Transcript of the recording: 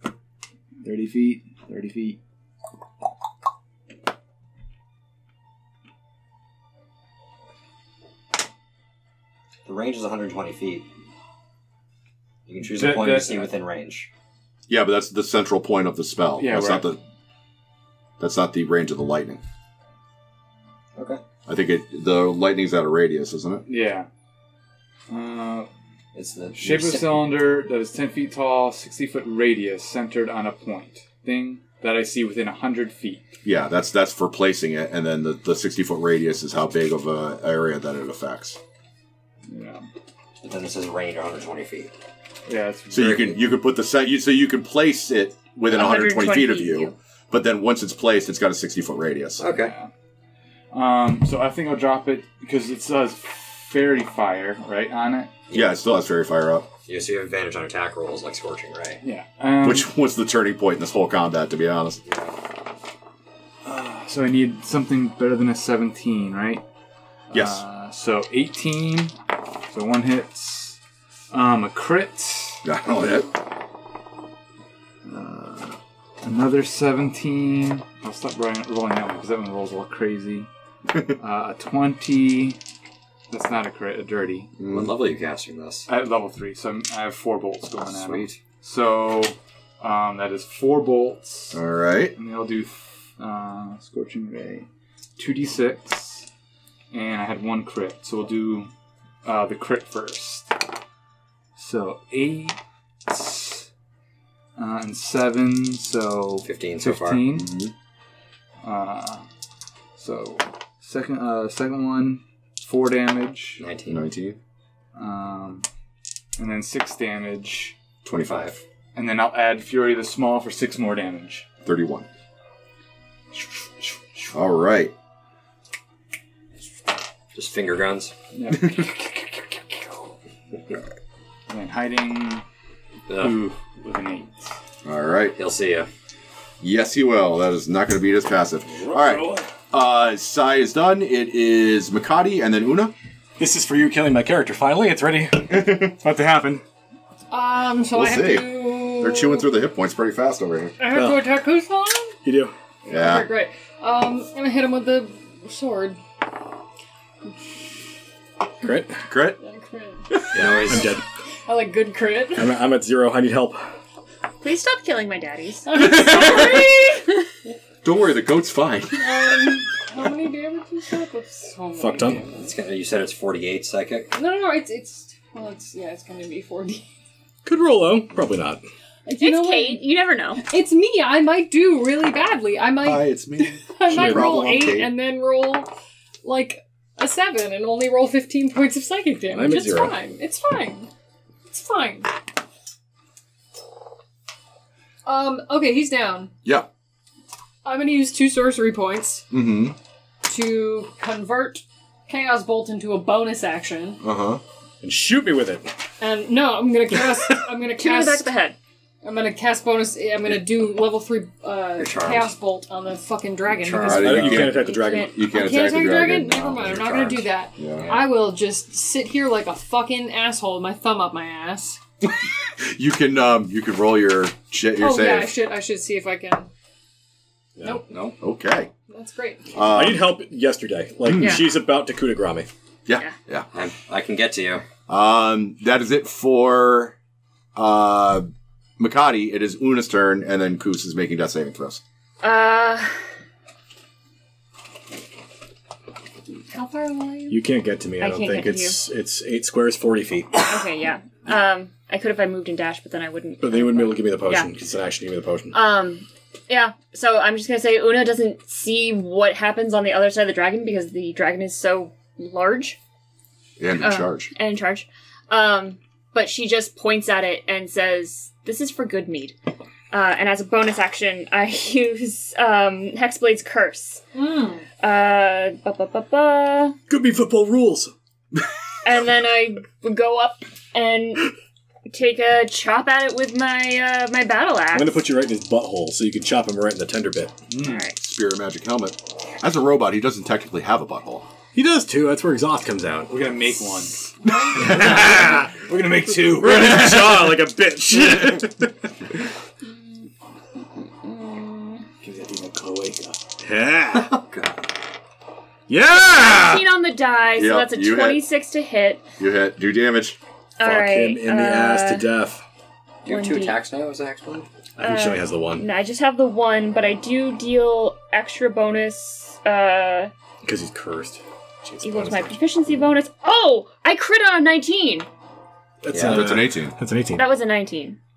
Thirty feet. Thirty feet. The range is 120 feet. You can choose That- a point you that- see within range. Yeah, but that's the central point of the spell. Yeah, that's not right. the That's not the range of the lightning. Okay. I think it the lightning's out of radius, isn't it? Yeah. Uh, It's the shape of your- cylinder that is ten feet tall, sixty foot radius, centered on a point thing that I see within hundred feet. Yeah, that's that's for placing it, and then the, the sixty foot radius is how big of a area that it affects. Yeah. But then it says range 120 feet. Yeah. It's So you can you can put the set you so you can place it within 120, feet of you, but then once it's placed, it's got a sixty foot radius. Okay. Um, so I think I'll drop it because it says fairy fire right on it. Yeah, it still has fairy fire up, You so you have advantage on attack rolls like scorching ray. Yeah. Um, which was the turning point in this whole combat, to be honest. Uh, So I need something better than a 17, right? Yes. Uh, so 18. So one hits. Um, a crit. That'll hit. Another 17. I'll stop rolling rolling that one because that one rolls all crazy. uh, a 20. That's not a crit, a dirty. What level are you casting this? At level 3, so I'm, I have four bolts going at him. Sweet. So um, that is four bolts. All right. and they'll do uh, scorching ray, two d six, and I had one crit, so we'll do uh, the crit first. So eight uh, and seven, so 15 so far. 15. Uh, so second uh, second one, four damage, 19. 19, um, and then six damage, 25, and then I'll add fury of the small for six more damage. 31. All right. Just finger guns. Yeah. and hiding Ugh, Hmm. Ooh, with an eight. All right. He'll see you. Yes, he will. That is not going to beat his passive. All right. Uh, Sai is done. It is Makati and then Una. This is for you killing my character. Finally, it's ready. About to happen. Um, so We'll I have see. to. Do... They're chewing through the hit points pretty fast over here. I have to Yeah. attack who's falling? You do. Yeah. Okay, great. Um, I'm gonna hit him with the sword. Crit. Crit. Yeah, crit. You know, he's- I'm dead. I like good crit. I'm, I'm at zero. I need help. Please stop killing my daddies. Don't worry, the goat's fine. Um, how many damage is that? That's so many. Fucked up. damage. it's gonna- you said it's 48 psychic. No, no, no. It's it's well, it's yeah, it's gonna be forty. Could roll low. Probably not. You know it's what? Kate. You never know. It's me. I might do really badly. I might Hi, it's me. I might roll Problem, eight Kate. and then roll like a seven and only roll fifteen points of psychic damage. I'm at it's zero. fine. It's fine. It's fine. Um. Okay, he's down. Yeah. I'm gonna use two sorcery points Mm to convert Chaos Bolt into a bonus action. hmm. Uh huh. And shoot me with it. And no, I'm gonna cast. I'm gonna Two in the back of cast. the head. I'm gonna cast bonus. I'm gonna do level three uh, Your charms. Chaos Bolt on the fucking dragon. Your because charms. I don't- you Yeah. can't attack the dragon. You can't I attack the dragon. Never mind. I'm you're not going charmed. to do that. Yeah. I will just sit here like a fucking asshole with my thumb up my ass. You can um you can roll your shit your oh yeah, I save. should I should see if I can. No? okay. That's great. I Um, need help yesterday. Like Yeah. she's about to coup de grace me. yeah. Yeah. I, I can get to you. Um, that is it for uh, Makati. It is Una's turn, and then Koos is making death saving throws. Uh. How far away? You can't get to me. I, I don't can't think get to it's it's eight squares, forty feet. Okay, yeah. Um, I could if I moved in dash, but then I wouldn't. But they wouldn't be able to give me the potion Yeah. because an action to give me the potion. Um, yeah. So I'm just gonna say Una doesn't see what happens on the other side of the dragon because the dragon is so large And in Uh, charge. and in charge. Um, but she just points at it and says, "This is for good mead." Uh, and as a bonus action, I use um, Hexblade's curse. Mm. Uh, ba ba ba ba. Could be football rules. and then I go up and take a chop at it with my uh, my battle axe. I'm gonna put you right in his butthole so you can chop him right in the tender bit. All right. Spear of magic helmet. As a robot, he doesn't technically have a butthole. He does too. That's where exhaust comes out. We're gonna make one. We're gonna make two. We're gonna jaw like a bitch. Mm. Give that thing a cloaca. yeah. Yeah. 18 on the die, so Yep, that's you a hit. 26 to hit. You hit, do damage. All Fuck right. him uh, in the ass to death. You have two 1D. attacks now as a hexblade? I think she uh, only has the one No, I just have the one, but I do deal extra bonus uh, because he's cursed. Jeez, equal to bonus my action. proficiency bonus. Oh, I crit on a 19. That's, Yeah, a- That's an 18. That's an 18. That was a 19.